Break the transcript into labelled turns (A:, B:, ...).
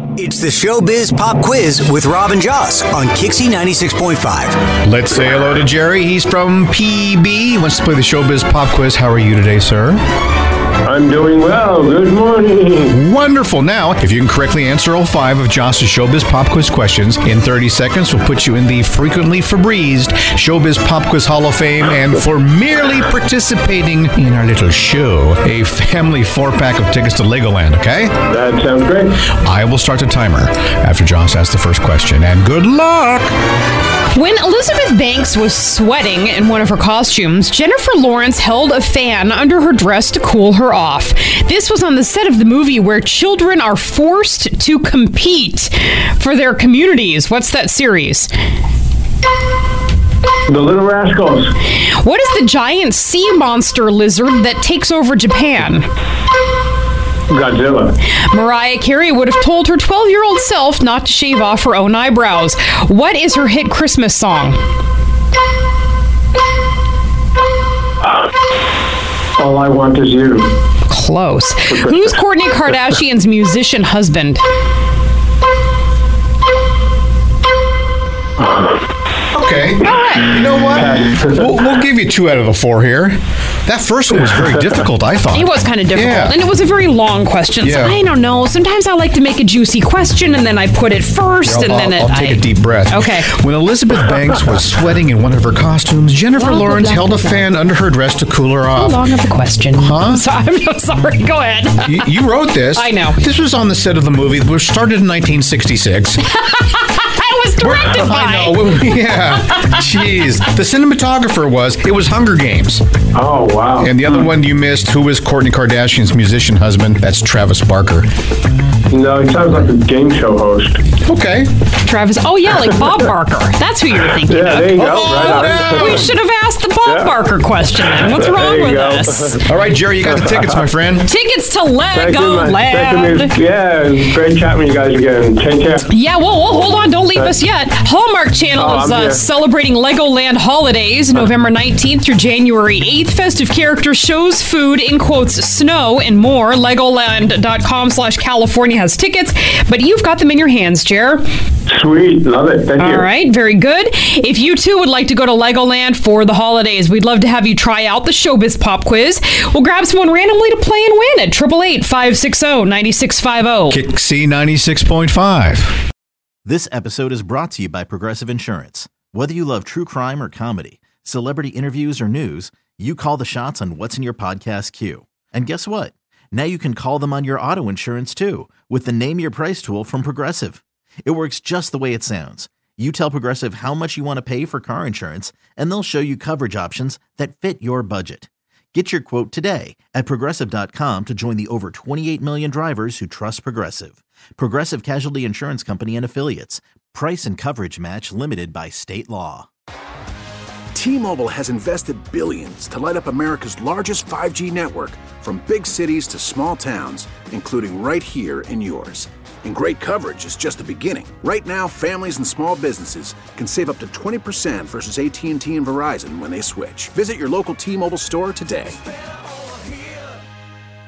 A: It's the Showbiz Pop Quiz with Robin Joss on Kixie 96.5.
B: Let's say hello to Jerry. He's from PB. He wants to play the Showbiz Pop Quiz. How are you today, sir?
C: I'm doing well. Good morning.
B: Wonderful. Now, if you can correctly answer all five of Joss's Showbiz Pop Quiz questions in 30 seconds, we'll put you in the frequently Febrezed Showbiz Pop Quiz Hall of Fame. And for merely participating in our little show, a family four pack of tickets to Legoland, okay?
C: That sounds great.
B: I will start the timer after Joss asks the first question. And good luck!
D: When Elizabeth Banks was sweating in one of her costumes, Jennifer Lawrence held a fan under her dress to cool her off. This was on the set of the movie where children are forced to compete for their communities. What's that series?
C: The Little Rascals.
D: What is the giant sea monster lizard that takes over Japan?
C: Godzilla.
D: Mariah Carey would have told her 12 year old self not to shave off her own eyebrows. What is her hit Christmas song?
C: All I want is you.
D: Close. Who's Courtney Kardashian's musician husband?
B: Okay. You know what? We'll, we'll give you two out of the four here. That first one was very difficult, I thought.
D: It was kind of difficult.
B: Yeah.
D: And it was a very long question.
B: Yeah.
D: So I don't know. Sometimes I like to make a juicy question and then I put it 1st
B: I'll,
D: and then
B: I'll-
D: it.
B: I'll take
D: I-
B: a deep breath.
D: Okay.
B: When Elizabeth Banks was sweating in one of her costumes, Jennifer
D: Blah, blah,
B: Lawrence
D: blah,
B: held
D: blah,
B: a
D: blah.
B: fan under her dress to cool her
D: How
B: off.
D: long of a question? I'm, so, I'm so sorry. Go ahead.
B: You, you wrote this.
D: I know.
B: This was on the set of the movie, which started in 1966.
D: I was directed by.
B: I know. Yeah. Jeez. The cinematographer was. It was Hunger Games.
C: Oh, wow.
B: And the
D: Hmm.
B: other one you missed, who was Courtney Kardashian's musician husband? That's Travis Barker.
C: No, it sounds like a game show host.
B: Okay.
D: Travis. Oh, yeah, like Bob Barker. That's who you're thinking
C: Yeah,
D: of.
C: there you go.
B: Oh,
C: right on.
B: no.
D: We should have asked the Bob
C: Yeah.
D: Barker question then. What's wrong
C: There you
D: with
C: go.
D: us?
B: All right, Jerry, you got the tickets, my friend.
D: Tickets to
C: Thank you, man. Thank
D: Legoland.
C: you. Yeah, it was great chatting with you guys again. Take care.
D: Yeah, well, well, hold on. Don't leave us yet. Hallmark Channel
C: Oh,
D: is
C: I'm
D: uh,
C: here.
D: celebrating Legoland holidays November 19th through January 8th. Festive character shows, food, in quotes, snow, and more. Legoland.com slash California has tickets, but you've got them in your hands, Jer.
C: Sweet. Love it. Thank you.
D: All right, very good. If you too would like to go to Legoland for the holidays, we'd love to have you try out the Showbiz Pop Quiz. We'll grab someone randomly to play and win at 888 560 9650.
B: Kixie 96.5.
E: This episode is brought to you by Progressive Insurance. Whether you love true crime or comedy, celebrity interviews or news, you call the shots on what's in your podcast queue. And guess what? Now you can call them on your auto insurance too with the Name Your Price tool from Progressive. It works just the way it sounds. You tell Progressive how much you want to pay for car insurance, and they'll show you coverage options that fit your budget. Get your quote today at progressive.com to join the over 28 million drivers who trust Progressive. Progressive Casualty Insurance Company and Affiliates. Price and coverage match limited by state law.
F: T-Mobile has invested billions to light up America's largest 5G network from big cities to small towns, including right here in yours. And great coverage is just the beginning. Right now, families and small businesses can save up to 20% versus AT&T and Verizon when they switch. Visit your local T-Mobile store today.